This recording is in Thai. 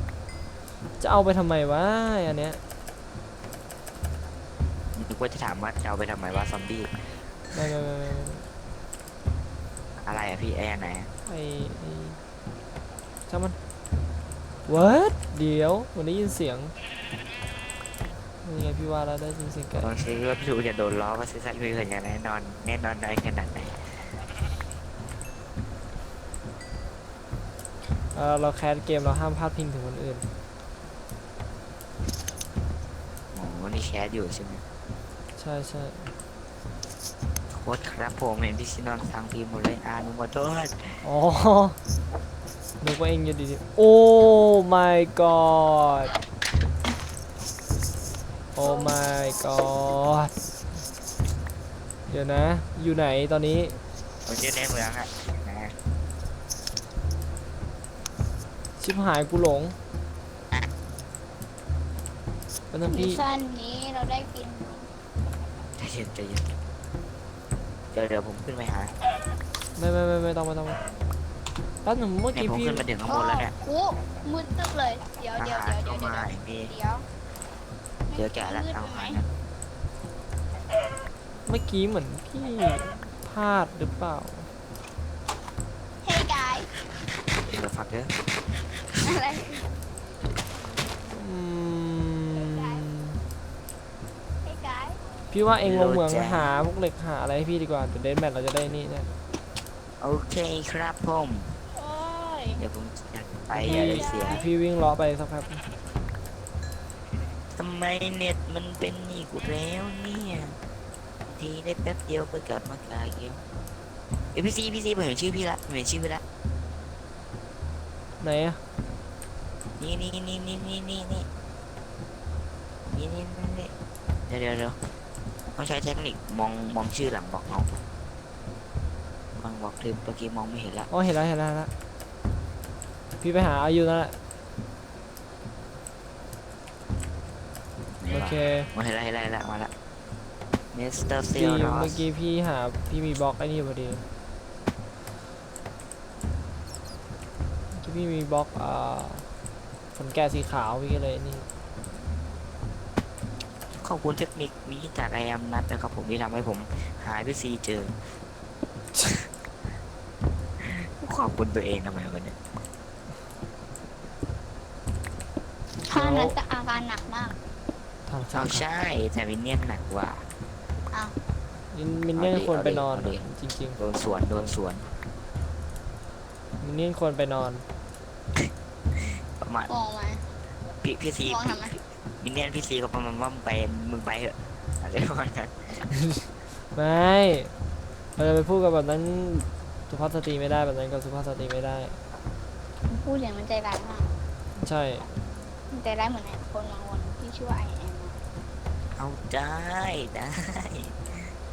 จะเอาไปทำไมวะอันเนี้ยนึกว่าจะถามว่าจะเอาไปทำไมว่าซอมบี้ไม่ไม่ไม่ไม่ไม่อะไรอะพี่ไอ้อันไหนอะไอไอช่างมัน what เดี๋ยวมันได้ยินเสียงนี่ไงพี่ว่าแล้วได้ยินเสียงไก่ตอนซื้อก็ดูจะโดนล้อว่าซื้อสัตว์คืออย่างแน่นอนแน่นอนได้ขนาดไหนเออเราแคสเกมเราห้ามพลาดพิงถึงคนอื่น โอ้โหนี่ แคสอยู่ใช่ไหมใช่ใช่โค้ดครับผมเห็นพี่ชินอนทางทีมหมดเลยอานุโมโตษอ๋อนึกว่าเองอยู่ดีๆโอ้ my god โอ้ my god เดี๋ยวนะ อยู่ไหนตอนนี้มันจะในเมืองอะนะชิบหายกูหลง นทั้งมิชพี่ชั่นนี้เราได้กินใจเย็นใจเย็นเดี๋ยวเดี๋ยวผมขึ้นไปหาไม่ไม่ไม่ไม่ต้องไม่ต้องแป๊บหนึงเมื่อเนี่ยกี้ผมพี่ขึ้นมาถึงข้างบโอ้นแล้วเนี่ยโหมืดตึ๊บเลย เดี๋ยวอาเดี๋ยวหารเดี๋ยวเดี๋เข้ายวมาเดี๋ยวไอ้นี่เดี๋ยวเจอแก่แล้วเอาไหมหารนะเมื่อกี้เหมือนพี่พลาดหรือเปล่า Hey guys เดี๋ยวฟักเด้ออะไรอืม พี่ว่าเองลงเหมืองหาพวกเหล็กหาอะไรให้พี่ดีกว่าเดี๋ยวเดนแมทเราจะได้นี่เนี่ยโอเคครับผมโอ้ยเดี๋ยวผมจะไปพี่อย่าได้เสียพี่วิ่งเลาะไปสักแป๊บทำไมเน็ตมันเป็นนี่กูแล้วเนี่ยทีได้แป๊บเดียวก็กลับมากลายเกมเอ้ยพี่ซีพี่ซีผมเห็นชื่อพี่ละผมเห็นชื่อพี่ละไหนอะนี่นี่นี่นี่นี่นี่นี่นี่นี่นี่นี่เดี๋ยวเดี๋ยวเดี๋ยว ต้องใช้เทคนิคมองมองชื่อหลังบล็อกเอาบางบล็อกคือเมื่อกี้มองไม่เห็นละอ๋อเห็นแล้วเห็นแล้วเห็นแล้วพี่ไปหาอายุนั่นแหละโอเคมาเห็นละเห็นละเห็นละมาละมิสเตอร์เซพี่ลล์เมื่อกี้พี่หาพี่มีบล็อกไอ้นี่พอดีเมื่อกี้พี่มีบล็อกอ่าขนแกะสีขาวพี่ก็เลยนี่ขอบคุณเทคนิค นี้จากไอแอมนัทนะครับผมที่ทำให้ผมหายพี่ซีเจอ ขอบคุณตัวเองทำไมวันนี้ถ้านั้นจะอาการหนักมากทางเอาใช่ใช่แต่วินเนียนหนักกว่ามินมินเนี่ยนเอาดิควรไปนอน เอาดิ จริงโดนสวนโดนสวน ๆ มินเนี่ยนควรไปนอน ประมาณมองมาพี่พี่ซีมองทำไมวินเนียนพี่ซีก็ประมาณว่ามึงไปมึงไปเถอะ อะไรประมาณนั้นไม่เราจะไปพูดกับแบบนั้นสุภาพสตรีไม่ได้แบบนั้นกับสุภาพสตรีไม่ได้ พูดอย่างมันใจร้ายมากใช่ มันใจร้ายเหมือนไอ้คนบางคนที่ชื่อว่าไอแอมเอาได้ได้